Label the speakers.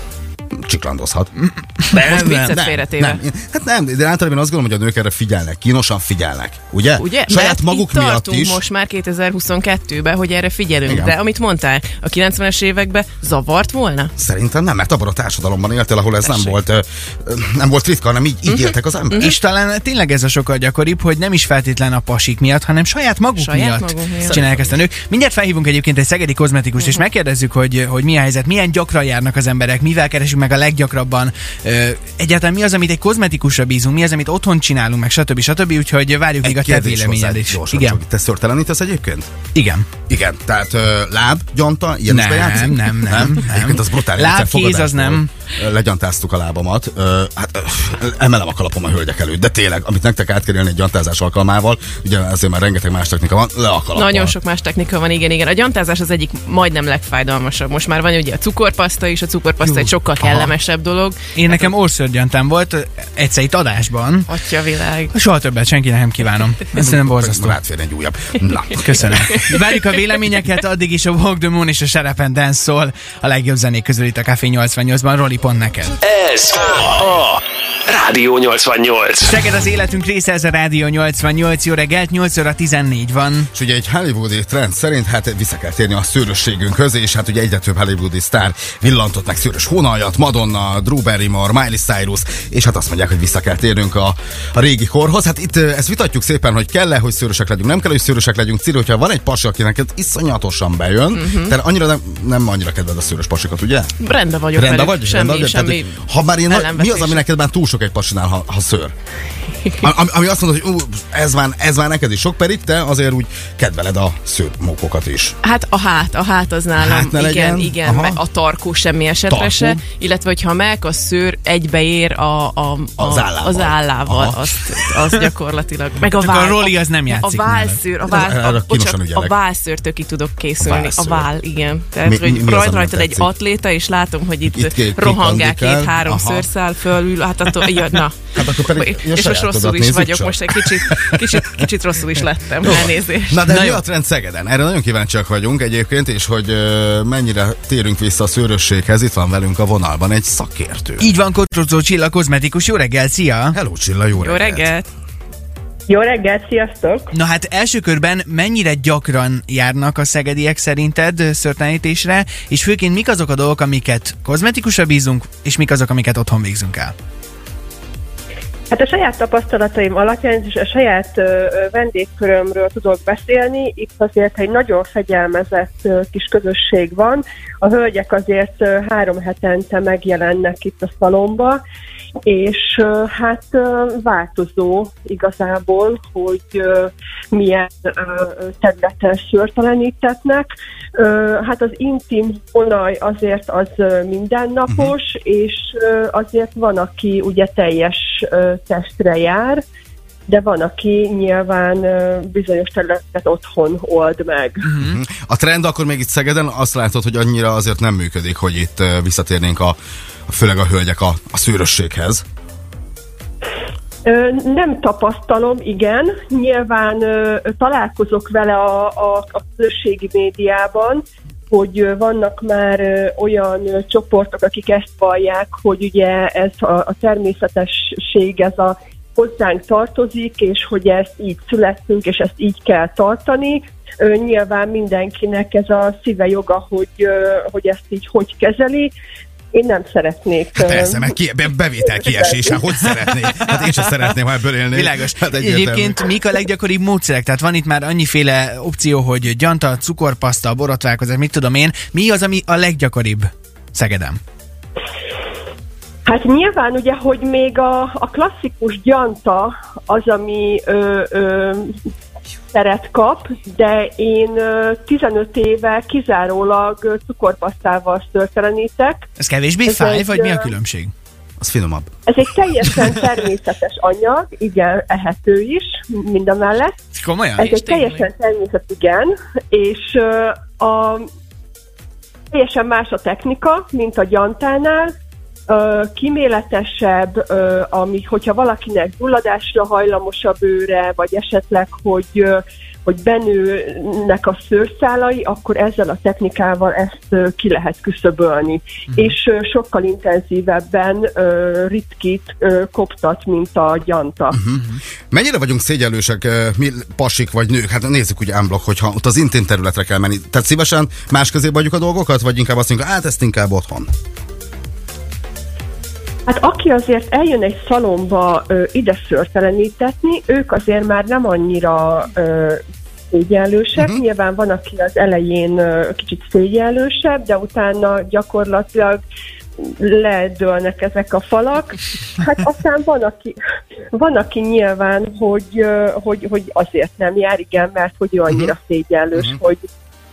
Speaker 1: csiklandozhat.
Speaker 2: most viccet félretéve.
Speaker 1: nem. Hát nem, de általában én azt gondolom, hogy a nők erre figyelnek, kínosan figyelnek, ugye?
Speaker 2: Ugye?
Speaker 1: Saját
Speaker 2: Mert
Speaker 1: maguk
Speaker 2: itt
Speaker 1: miatt
Speaker 2: tartunk
Speaker 1: is.
Speaker 2: most már 2022-ben, hogy erre figyelünk.
Speaker 1: Igen.
Speaker 2: Igen. De amit mondtál, a 90-es években zavart volna?
Speaker 1: Szerintem nem, mert abban a társadalomban éltél, ahol ez nem
Speaker 2: Tessék. Mhm.
Speaker 1: volt, ö, ö, nem volt ritka, hanem így, így éltek az emberek.
Speaker 3: És talán tényleg ez a sokkal gyakoribb, hogy nem is feltétlen a pasik miatt, hanem saját maguk
Speaker 2: Saját
Speaker 3: miatt
Speaker 2: maguk miatt. Mhm.
Speaker 3: csinálják ezt a nők. Mindjárt felhívunk egyébként egy szegedi kozmetikust, és megkérdezzük, hogy, hogy mi a helyzet, milyen gyakran járnak az emberek, mivel keresünk meg a leggyakrabban. Ö, Egyáltalán mi az, amit egy kozmetikusra bízunk, mi az, amit otthon csinálunk, meg stb. stb. Úgyhogy várjuk még a te
Speaker 1: kérdés
Speaker 3: véleményed
Speaker 1: hozzád,
Speaker 3: is.
Speaker 1: gyorsan,
Speaker 3: Igen,
Speaker 1: Csogi. Te szörtelenítesz egyébként?
Speaker 3: igen.
Speaker 1: Igen, tehát ö, láb, gyanta, ilyen
Speaker 3: Nem,
Speaker 1: is bejátszik?
Speaker 3: nem, nem, nem.
Speaker 1: Egyébként az brutál.
Speaker 3: Láb,
Speaker 1: egyszer
Speaker 3: kéz, az nem.
Speaker 1: fogadásból, ö, Legyantáztuk a lábamat. Ö, hát ö, emelem a kalapom a hölgyek előtt, de tényleg, amit nektek át kell élni egy gyantázás alkalmával, ugye azért már rengeteg más technika van, le a kalapom.
Speaker 2: Nagyon sok más technika van, igen, igen. A gyantázás az egyik majdnem legfájdalmasabb. Most már van ugye a cukorpaszta is, a cukorpaszta egy sokkal kellemesebb dolog.
Speaker 3: Én nekem orszörgyantám volt ö, egyszer itt adásban.
Speaker 2: Atya világ.
Speaker 3: Soha többet senkinek nem kívánom. Ez nem borzasztó.
Speaker 1: Rátfér egy újabb. Na.
Speaker 3: Köszönöm. Várjuk a véleményeket, addig is a Walk the Moon és a Serap and Dance szól. A legjobb zenék közül itt a Café 88-ban. Roli, pont neked.
Speaker 4: Ez a Rádió 88.
Speaker 3: Neked az életünk része, ez a Rádió 88. Jó reggelt, 8 óra 14 van.
Speaker 1: És ugye egy hollywoodi trend szerint hát vissza kell térni a szőrösségünk közé, és hát ugye egyre több hollywoodi sztár villantott meg szőrös honaljat, Madonna, Drew Barrymore, Miley Cyrus, és hát azt mondják, hogy vissza kell térnünk a, a régi korhoz. Hát itt ö, ezt vitatjuk szépen, hogy kell-e, hogy szőrösek legyünk, nem kell, hogy szőrösek legyünk. Círi, hogyha van egy pasi, akinek ez iszonyatosan bejön, uh-huh. tehát annyira nem, nem annyira kedved a szőrös pasikat, ugye?
Speaker 2: Rendben vagyok
Speaker 1: Rendben
Speaker 2: velük.
Speaker 1: vagy?
Speaker 2: semmi,
Speaker 1: Rendben vagy? Tehát,
Speaker 2: semmi.
Speaker 1: hogy ha már ilyen, nagy- mi az,
Speaker 2: ellenvetés.
Speaker 1: ami neked már túl sok egy pasinál, ha, ha szőr? A- Ami, ami azt mondod, hogy ú, ez már, ez már neked is sok, pedig te azért úgy kedveled a szőrmókokat is.
Speaker 2: Hát a hát, a hát az nálam.
Speaker 1: Hát ne
Speaker 2: igen,
Speaker 1: legyen.
Speaker 2: igen,
Speaker 1: Aha.
Speaker 2: me- a tarkó semmi esetre
Speaker 1: Tarkó.
Speaker 2: se. Illetve, hogyha meg a szőr egybeér a, a, a,
Speaker 1: Az állával.
Speaker 2: az, állával
Speaker 1: Aha.
Speaker 2: azt, azt gyakorlatilag. Meg a
Speaker 3: Csak a
Speaker 2: váll.
Speaker 3: Roli az nem
Speaker 2: A
Speaker 3: játszik nálad.
Speaker 2: válszőr, a,
Speaker 1: Hát Erre
Speaker 2: vál, a,
Speaker 1: kínosan
Speaker 2: bocsánat, a
Speaker 1: ügyelek.
Speaker 2: válszőrtől ki tudok
Speaker 1: A
Speaker 2: készülni. A
Speaker 1: válszőr.
Speaker 2: vál, igen. Tehát,
Speaker 1: Mi-
Speaker 2: hogy
Speaker 1: mi az, ami
Speaker 2: rajt,
Speaker 1: nem
Speaker 2: rajtad egy
Speaker 1: tetszik?
Speaker 2: atléta, és látom, hogy itt,
Speaker 1: Itt ki-
Speaker 2: itt
Speaker 1: ki
Speaker 2: rohangál
Speaker 1: kandikál.
Speaker 2: két-három
Speaker 1: Aha.
Speaker 2: szőrszál fölül, hát attól, ja, na.
Speaker 1: Hát akkor pedig a
Speaker 2: és most
Speaker 1: sajátodat
Speaker 2: rosszul is
Speaker 1: nézzük
Speaker 2: vagyok,
Speaker 1: csak.
Speaker 2: most egy kicsit, kicsit, kicsit rosszul is lettem, elnézést.
Speaker 1: Na de
Speaker 3: Na
Speaker 1: mi
Speaker 3: jó.
Speaker 1: a trend Szegeden? Erre nagyon kíváncsiak vagyunk egyébként, és hogy ö, mennyire térünk vissza a szőrösséghez. Itt van velünk a vonalban egy szakértő.
Speaker 3: Így van, Kotrocó Csilla, kozmetikus. Jó reggel, szia!
Speaker 1: Hello Csilla, jó,
Speaker 2: Jó reggelt!
Speaker 5: Jó reggelt, sziasztok!
Speaker 3: Na hát első körben mennyire gyakran járnak a szegediek szerinted ö, szörtelenítésre, és főként mik azok a dolgok, amiket kozmetikusra bízunk, és mik azok, amiket otthon végzünk el?
Speaker 5: Hát a saját tapasztalataim alapján és a saját ö, ö, vendégkörömről tudok beszélni. Itt azért egy nagyon fegyelmezett ö, kis közösség van. A hölgyek azért ö, három hetente megjelennek itt a szalomba, és ö, hát ö, változó igazából, hogy ö, milyen ö, ö, területen sörtelenítetnek. Ö, Hát az intim olaj azért az ö, mindennapos, és ö, azért van, aki ugye teljes ö, testre jár, de van, aki nyilván ö, bizonyos területet otthon old meg.
Speaker 1: A trend akkor még itt Szegeden azt látod, hogy annyira azért nem működik, hogy itt ö, visszatérnénk a, a főleg a hölgyek a, a szőrösséghez.
Speaker 5: Ö, Nem tapasztalom, igen. Nyilván ö, találkozok vele a, a, a közösségi médiában, hogy ö, vannak már ö, olyan ö, csoportok, akik ezt vallják, hogy ugye ez a, a természetesség, ez a hozzánk tartozik, és hogy ezt így születtünk, és ezt így kell tartani. Ö, Nyilván mindenkinek ez a szíve joga, hogy, ö, hogy ezt így hogy kezeli. Én nem szeretnék.
Speaker 1: Hát
Speaker 5: ö,
Speaker 1: persze, mert ki, be- bevétel kiesés, hát hogy szeretnék? Hát én sem szeretném, ha ebből élnék.
Speaker 3: Világos.
Speaker 1: Hát egyértelmű.
Speaker 3: Egyébként mik a leggyakoribb módszerek? Tehát van itt már annyiféle opció, hogy gyanta, cukorpaszta, borotválkozás, mit tudom én. Mi az, ami a leggyakoribb? Szegedem.
Speaker 5: Hát nyilván ugye, hogy még a, a klasszikus gyanta az, ami ö, ö, teret kap, de én ö, 15 éve kizárólag ö, cukorpasztával szörtelenítek.
Speaker 3: Ez kevésbé
Speaker 5: Ez
Speaker 3: fáj,
Speaker 5: egy,
Speaker 3: vagy mi a
Speaker 5: ö,
Speaker 3: különbség?
Speaker 1: Az finomabb.
Speaker 5: Ez egy teljesen természetes anyag, igen, ehető is, mind a mellett.
Speaker 3: Komolyan?
Speaker 5: Ez egy
Speaker 2: tényleg.
Speaker 5: teljesen természet, igen, és ö, a, teljesen más a technika, mint a gyantánál, ö, kiméletesebb, ö, ami, hogyha valakinek gyulladásra hajlamos a bőre, vagy esetleg, hogy ö, hogy benőnek a szőrszálai, akkor ezzel a technikával ezt ö, ki lehet küszöbölni. És ö, sokkal intenzívebben ö, ritkít ö, koptat, mint a gyanta.
Speaker 1: Mennyire vagyunk szégyelősek, ö, mi pasik vagy nők? Hát nézzük úgy ámblok, hogyha ott az intim területre kell menni. Tehát szívesen más közé vagyunk a dolgokat, vagy inkább azt mondjuk, hát ezt inkább otthon.
Speaker 5: Hát aki azért eljön egy szalomba ö, ide szörtelenítetni, ők azért már nem annyira ö, szégyenlősek.
Speaker 3: Mhm.
Speaker 5: Uh-huh. Nyilván van, aki az elején ö, kicsit szégyenlősebb, de utána gyakorlatilag ledőlnek ezek a falak. Hát aztán van, aki, van, aki nyilván, hogy, ö, hogy, hogy azért nem jár, igen, mert hogy
Speaker 3: Mhm.
Speaker 5: ő annyira uh-huh. szégyenlős, uh-huh. hogy